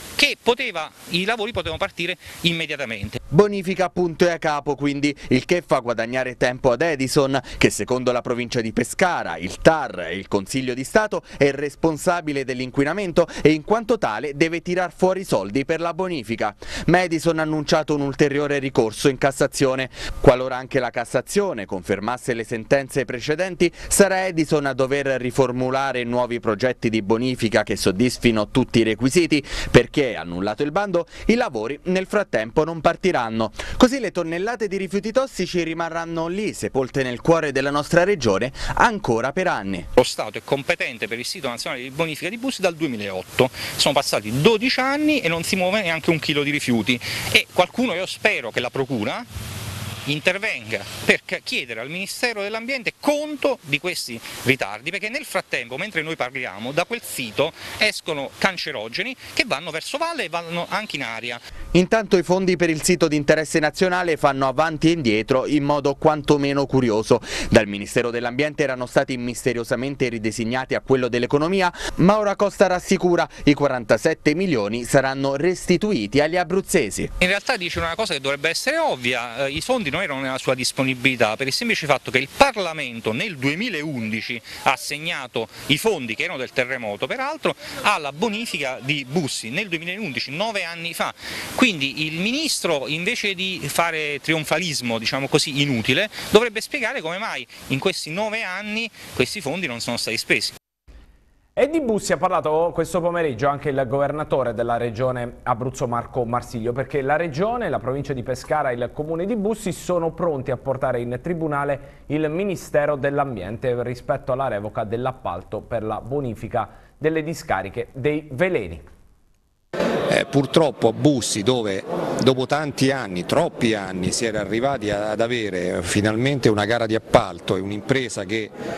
che poteva, i lavori potevano partire immediatamente. Bonifica punto e a capo quindi, il che fa guadagnare tempo ad Edison, che secondo la provincia di Pescara, il TAR e il Consiglio di Stato è responsabile dell'inquinamento e in quanto tale deve tirar fuori soldi per la bonifica. Ma Edison ha annunciato un ulteriore ricorso in Cassazione. Qualora anche la Cassazione confermasse le sentenze precedenti, sarà Edison a dover riformulare nuovi progetti di bonifica che soddisfino tutti i requisiti, perché annullato il bando, i lavori nel frattempo non partiranno. Così le tonnellate di rifiuti tossici rimarranno lì, sepolte nel cuore della nostra regione, ancora per anni. Lo Stato è competente per il sito nazionale di bonifica di Bussi dal 2008. Sono passati 12 anni e non si muove neanche un chilo di rifiuti. E qualcuno, io spero che la Procura intervenga per chiedere al Ministero dell'Ambiente conto di questi ritardi, perché nel frattempo, mentre noi parliamo, da quel sito escono cancerogeni che vanno verso valle e vanno anche in aria. Intanto i fondi per il sito di interesse nazionale fanno avanti e indietro in modo quantomeno curioso. Dal Ministero dell'Ambiente erano stati misteriosamente ridesignati a quello dell'economia, ma ora Costa rassicura i 47 milioni saranno restituiti agli abruzzesi. In realtà dice una cosa che dovrebbe essere ovvia, eh, i fondi non non erano nella sua disponibilità per il semplice fatto che il Parlamento nel 2011 ha assegnato i fondi che erano del terremoto peraltro alla bonifica di Bussi nel 2011, nove anni fa, quindi il Ministro invece di fare trionfalismo diciamo così inutile dovrebbe spiegare come mai in questi nove anni questi fondi non sono stati spesi. E di Bussi ha parlato questo pomeriggio anche il governatore della regione Abruzzo Marco Marsiglio perché la regione, la provincia di Pescara e il comune di Bussi sono pronti a portare in tribunale il Ministero dell'Ambiente rispetto alla revoca dell'appalto per la bonifica delle discariche dei veleni. Eh, purtroppo a Bussi dove dopo tanti anni, troppi anni, si era arrivati ad avere finalmente una gara di appalto e un'impresa che